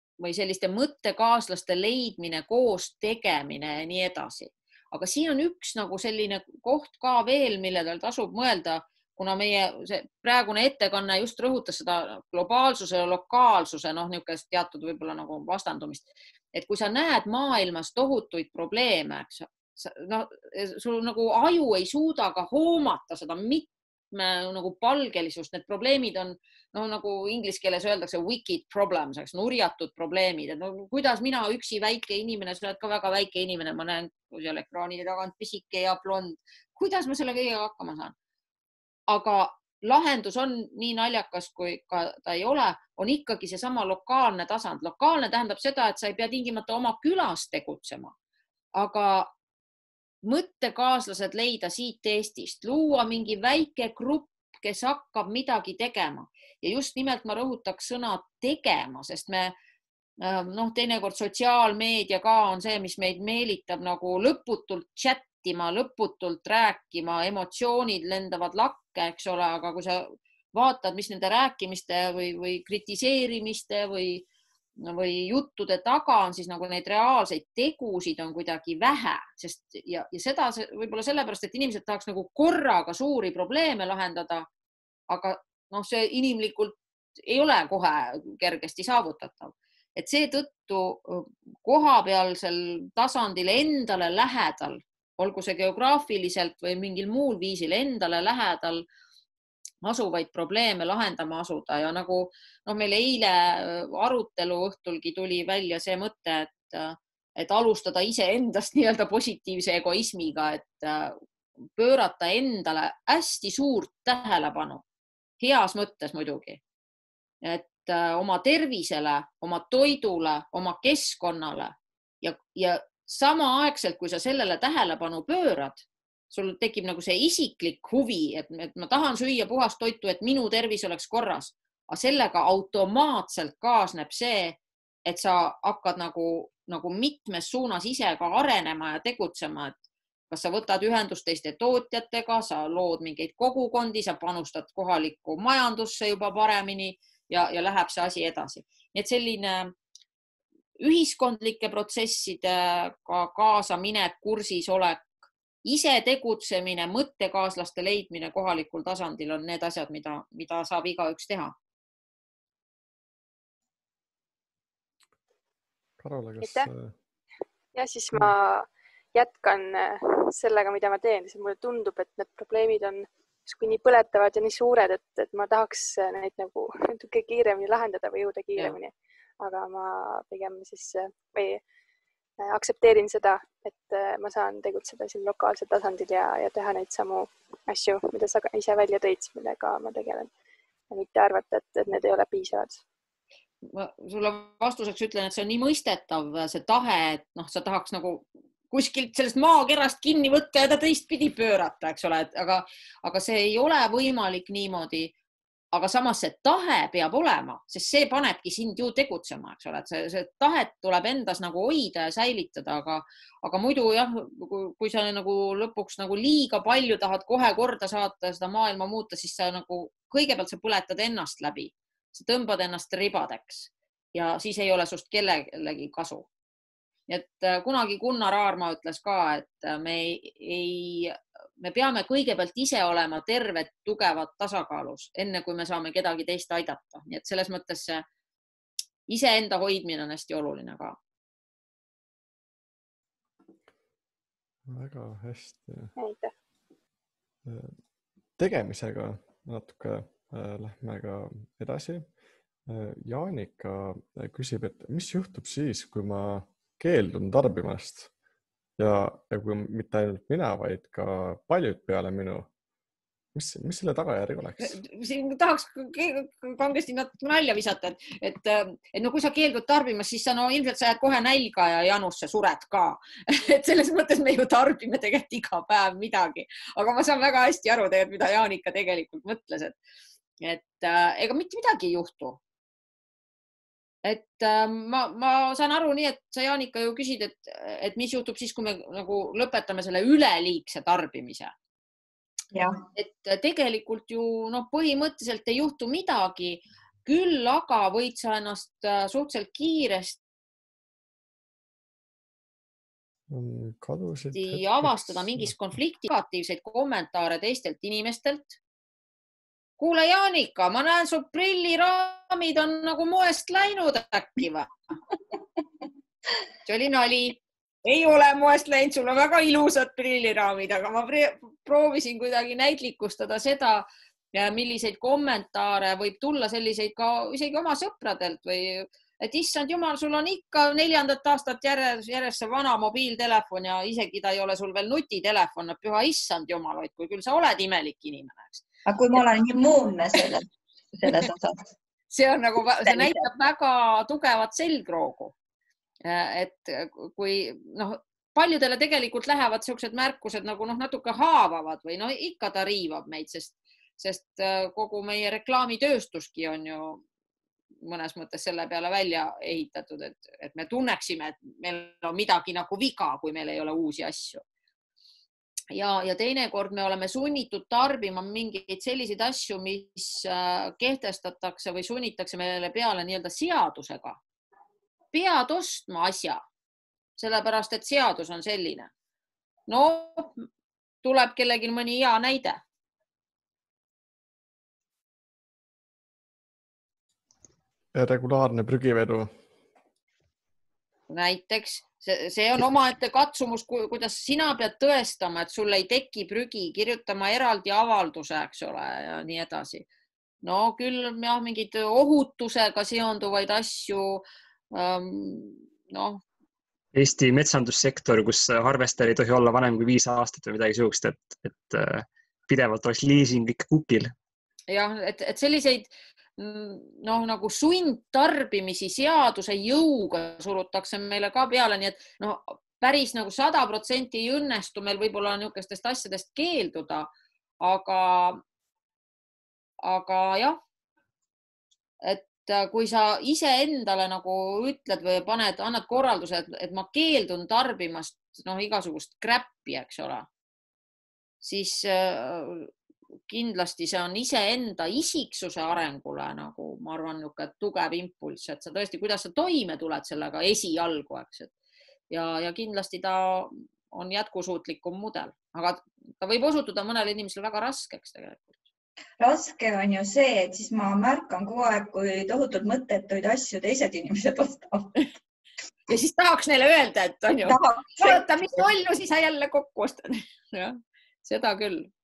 või selliste mõttekaaslaste leidmine, koos tegemine ja nii edasi. aga siin on üks nagu selline koht ka veel, millele tasub mõelda kuna meie see praegune ettekanne just rõhutas seda globaalsuse ja lokaalsuse noh, niisugust teatud võib-olla nagu vastandumist, et kui sa näed maailmas tohutuid probleeme, eks noh, sul nagu aju ei suuda ka hoomata seda mitme nagu palgelisust, need probleemid on no nagu inglise keeles öeldakse wicked problems, eks nurjatud probleemid, et no kuidas mina üksi väike inimene, sa oled ka väga väike inimene, ma näen seal ekraani tagant pisike ja blond, kuidas ma selle kõigega hakkama saan? aga lahendus on nii naljakas, kui ka ta ei ole, on ikkagi seesama lokaalne tasand. lokaalne tähendab seda, et sa ei pea tingimata oma külas tegutsema, aga mõttekaaslased leida siit Eestist, luua mingi väike grupp, kes hakkab midagi tegema. Ja just nimelt ma rõhutaks sõna tegema, sest me äh, noh, teinekord sotsiaalmeedia ka on see, mis meid meelitab nagu lõputult chat sättima, lõputult rääkima, emotsioonid lendavad lakke, eks ole, aga kui sa vaatad, mis nende rääkimiste või, või kritiseerimiste või, või juttude taga on, siis nagu neid reaalseid tegusid on kuidagi vähe, sest ja, ja seda võib-olla sellepärast, et inimesed tahaks nagu korraga suuri probleeme lahendada. aga noh, see inimlikult ei ole kohe kergesti saavutatav et seetõttu kohapealsel tasandil endale lähedal olgu see geograafiliselt või mingil muul viisil endale lähedal asuvaid probleeme lahendama asuda ja nagu noh, meil eile äh, arutelu õhtulgi tuli välja see mõte, et, äh, et alustada iseendast nii-öelda positiivse egoismiga, et äh, pöörata endale hästi suurt tähelepanu, heas mõttes muidugi, et oma tervisele, oma toidule, oma keskkonnale ja, ja samaaegselt, kui sa sellele tähelepanu pöörad, sul tekib nagu see isiklik huvi, et, ma tahan süüa puhast toitu, et minu tervis oleks korras, aga sellega automaatselt kaasneb see, et sa hakkad nagu, nagu mitmes suunas ise ka arenema ja tegutsema, et kas sa võtad ühendust teiste tootjatega, sa lood mingeid kogukondi, sa panustad kohalikku majandusse juba paremini ja, ja läheb see asi edasi. nii et selline ühiskondlike protsessidega kaasaminek, kursis olek, ise tegutsemine, mõttekaaslaste leidmine kohalikul tasandil on need asjad, mida, mida saab igaüks teha. Karole, kas? Äh, ja siis ma jätkan äh, sellega, mida ma teen, sest mulle tundub, et need probleemid on justkui nii põletavad ja nii suured, et, et ma tahaks neid nagu natuke kiiremini lahendada või jõuda kiiremini aga ma pigem siis äh, või äh, aktsepteerin seda, et äh, ma saan tegutseda siin lokaalsel tasandil ja, ja teha neid samu asju, mida sa ise välja tõid, millega ma tegelen. mitte arvata, et, et need ei ole piisavad. ma sulle vastuseks ütlen, et see on nii mõistetav, see tahe, et noh, sa tahaks nagu kuskilt sellest maakerast kinni võtta ja ta teistpidi pöörata, eks ole, et aga, aga see ei ole võimalik niimoodi aga samas see tahe peab olema, sest see panebki sind ju tegutsema, eks ole, et see, see tahet tuleb endas nagu hoida ja säilitada, aga, aga muidu jah, kui sa nagu lõpuks nagu liiga palju tahad kohe korda saata, seda maailma muuta, siis sa nagu kõigepealt sa põletad ennast läbi, sa tõmbad ennast ribadeks ja siis ei ole sinust kellelegi kasu. nii et äh, kunagi Gunnar Aarma ütles ka, et äh, me ei, ei me peame kõigepealt ise olema terved, tugevad, tasakaalus, enne kui me saame kedagi teist aidata, nii et selles mõttes see iseenda hoidmine on hästi oluline ka. väga hästi. aitäh. tegemisega natuke äh, lähme ka edasi. Jaanika küsib, et mis juhtub siis, kui ma keeldun tarbimast ja, ja kui mitte ainult mina, vaid ka paljud peale minu mis, mis selle tagajärg oleks? siin tahaks kangesti natuke nalja visata, et, et, et no kui sa keeldud tarbimast, siis sa no ilmselt sa jääd kohe nälga ja janusse sured ka. et selles mõttes me ju tarbime tegelikult iga päev midagi, aga ma saan väga hästi aru tegelikult, mida Jaanika tegelikult mõtles, et, et äh, ega mitte midagi ei juhtu. Et äh, ma, ma saan aru nii, et sa, Jaanika, ju küsid, et, et mis juhtub siis, kui me nagu lõpetame selle üleliigse tarbimise et tegelikult ju noh, põhimõtteliselt ei juhtu midagi, küll aga võid sa ennast äh, suhteliselt kiiresti kadusid. avastada mingis konflikti negatiivseid kommentaare teistelt inimestelt. Kuule, Jaanika, ma näen, su prilliraamid on nagu moest läinud äkki või? see oli nali ei ole moest läinud, sul on väga ilusad prilliraamid, aga ma proovisin kuidagi näitlikustada seda, milliseid kommentaare võib tulla selliseid ka isegi oma sõpradelt või et issand jumal, sul on ikka neljandat aastat järjest, järjest see vana mobiiltelefon ja isegi ta ei ole sul veel nutitelefon, püha issand jumal hoidku, küll sa oled imelik inimene, eks. Aga kui ma olen immuunne selles, selles osas? see on nagu, see näitab väga tugevat selgroogu Äh, et äh, kui noh, paljudele tegelikult lähevad niisugused märkused nagu noh, natuke haavavad või no ikka ta riivab meid, sest, sest äh, kogu meie reklaamitööstuski on ju mõnes mõttes selle peale välja ehitatud, et, et me tunneksime, et meil on midagi nagu viga, kui meil ei ole uusi asju. Ja, ja teinekord me oleme sunnitud tarbima mingeid selliseid asju, mis kehtestatakse või sunnitakse meile peale nii-öelda seadusega pead ostma asja, sellepärast et seadus on selline. no tuleb kellelgi mõni hea näide. regulaarne prügivedu. Näiteks see, see on omaette katsumus, kuidas sina pead tõestama, et sul ei teki prügi, kirjutama eraldi avalduse, eks ole, ja nii edasi. no küll jah, mingeid ohutusega seonduvaid asju noh. Eesti metsandussektor, kus harvester ei tohi olla vanem kui viis aastat või midagi sihukest, et, et äh, pidevalt oleks liising ikka kukil. jah, et, et selliseid noh, nagu sundtarbimisi seaduse jõuga surutakse meile ka peale, nii et noh, päris nagu sada protsenti ei õnnestu meil võib-olla niisugustest asjadest keelduda, aga, aga jah, et Äh, kui sa iseendale nagu ütled või paned, annad korralduse, et ma keeldun tarbimast noh, igasugust kräppi, eks ole, siis äh, kindlasti see on iseenda isiksuse arengule nagu ma arvan, niisugune tugev impulss, et sa tõesti, kuidas sa toime tuled sellega esialgu, eks, et ja, ja kindlasti ta on jätkusuutlikum mudel, aga ta võib osutuda mõnele inimesele väga raskeks tegelikult raske on ju see, et siis ma märkan kogu aeg, kui tohutult mõttetuid asju teised inimesed ostavad. ja siis tahaks neile öelda, et on ju, vaata, mis lollusi sa jälle kokku ostad. jah, seda küll,